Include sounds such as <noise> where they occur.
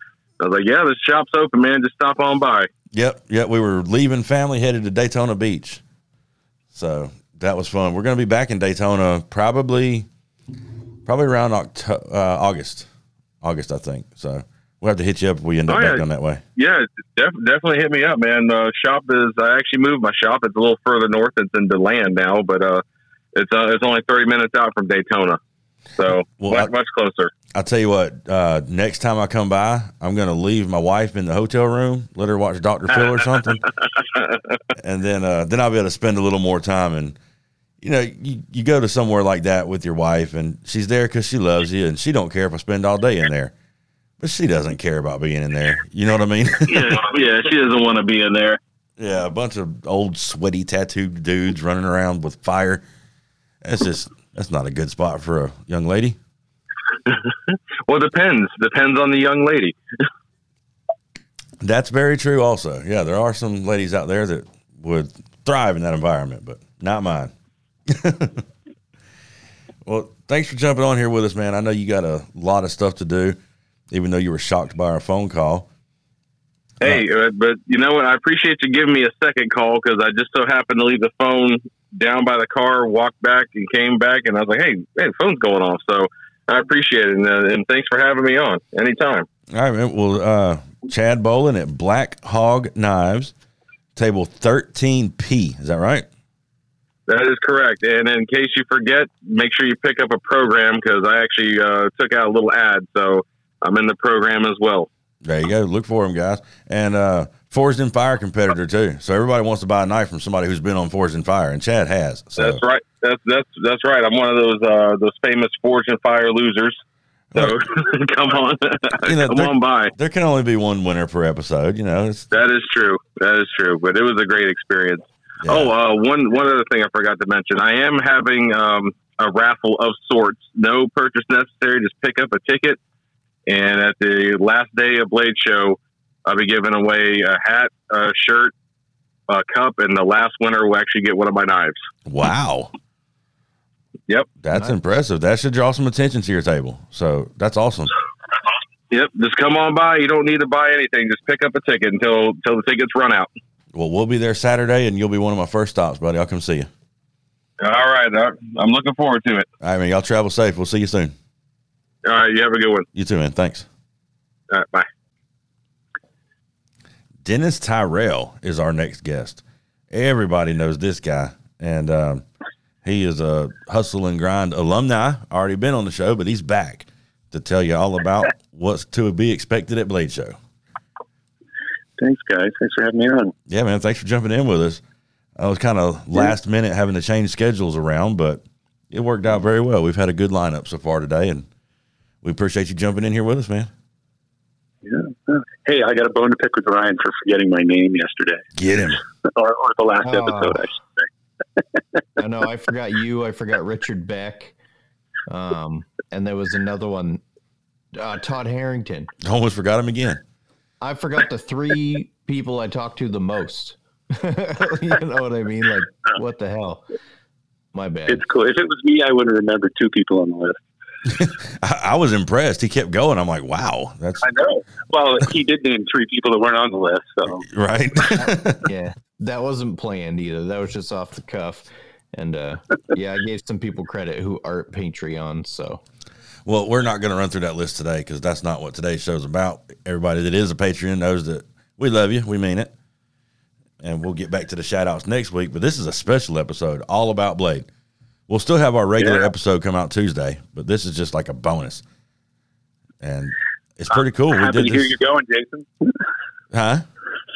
I was like, yeah, this shop's open, man. Just stop on by. Yep, yep. We were leaving family, headed to Daytona Beach, so that was fun. We're going to be back in Daytona probably probably around Octo- uh, August, August, I think. So we'll have to hit you up if we end up Oh, back yeah. down that way. Yeah, def- definitely hit me up, man. Uh, shop is I actually moved my shop. It's a little further north. It's in DeLand now, but uh, it's uh, it's only thirty minutes out from Daytona, so Well, much, I- much closer. I'll tell you what. Uh, next time I come by, I'm going to leave my wife in the hotel room, let her watch Doctor Phil or something, <laughs> and then uh, then I'll be able to spend a little more time. And you know, you, you go to somewhere like that with your wife, and she's there because she loves you, and she don't care if I spend all day in there, but she doesn't care about being in there. You know what I mean? yeah, yeah, she doesn't want to be in there. yeah, a bunch of old sweaty tattooed dudes running around with fire. That's just that's not a good spot for a young lady. <laughs> Well, depends. Depends on the young lady. That's very true. Also, yeah, there are some ladies out there that would thrive in that environment, but not mine. <laughs> well, thanks for jumping on here with us, man. I know you got a lot of stuff to do, even though you were shocked by our phone call. Hey, uh, but you know what? I appreciate you giving me a second call because I just so happened to leave the phone down by the car, walked back, and came back, and I was like, "Hey, hey, the phone's going off." So I appreciate it, and, uh, and thanks for having me on. Anytime. All right, man. Well, uh, Chad Bowlin at Black Hog Knives, table 13P. Is that right? That is correct. And in case you forget, make sure you pick up a program because I actually uh, took out a little ad, so I'm in the program as well. There you go. Look for them, guys. And uh, Forged in Fire competitor, too. So everybody wants to buy a knife from somebody who's been on Forged in Fire, and Chad has. So. That's right. That's that's that's right. I'm one of those uh, those famous Forged in Fire losers. So <laughs> come on, You know, come they're- on by. There can only be one winner per episode. You know, That is true. That is true. But it was a great experience. yeah. Oh, uh, one one other thing I forgot to mention. I am having um, a raffle of sorts. No purchase necessary. Just pick up a ticket, and at the last day of Blade Show, I'll be giving away a hat, a shirt, a cup, and the last winner will actually get one of my knives. wow. Yep. That's Nice. impressive. That should draw some attention to your table. So that's awesome. Yep. Just come on by. You don't need to buy anything. Just pick up a ticket until until the tickets run out. Well, we'll be there Saturday, and you'll be one of my first stops, buddy. I'll come see you. All right. I'm looking forward to it. All right, man. Y'all travel safe. We'll see you soon. All right. You have a good one. You too, man. Thanks. All right. Bye. Dennis Tyrell is our next guest. Everybody knows this guy, and um, he is a hustle and grind alumni. Already been on the show, but he's back to tell you all about what's to be expected at Blade Show. Thanks, guys. Thanks for having me on. Yeah, man. Thanks for jumping in with us. I was kind of last minute having to change schedules around, but it worked out very well. We've had a good lineup so far today, and we appreciate you jumping in here with us, man. Yeah. Hey, I got a bone to pick with Ryan for forgetting my name yesterday, Get him. <laughs> or, or the last Oh. episode, I should say. <laughs> I know. I forgot you. I forgot Richard Beck. Um, and there was another one, uh, Todd Harrington. Almost forgot him again. I forgot the three people I talked to the most. <laughs> you know what I mean? Like, what the hell? My bad. It's cool. If it was me, I wouldn't remember two people on the list. <laughs> I, I was impressed. He kept going. I'm like, wow, that's I know. Well, he did name three people that weren't on the list, so right. <laughs> yeah, that wasn't planned either. That was just off the cuff. And uh, yeah, I gave some people credit who aren't Patreon. So well, we're not going to run through that list today because that's not what today's show's about. Everybody that is a Patreon knows that we love you. We mean it. And we'll get back to the shout outs next week. But this is a special episode all about Blade. We'll still have our regular yeah. episode come out Tuesday, but this is just like a bonus, and it's pretty cool. I'm we happy to hear you going, Jason. Huh?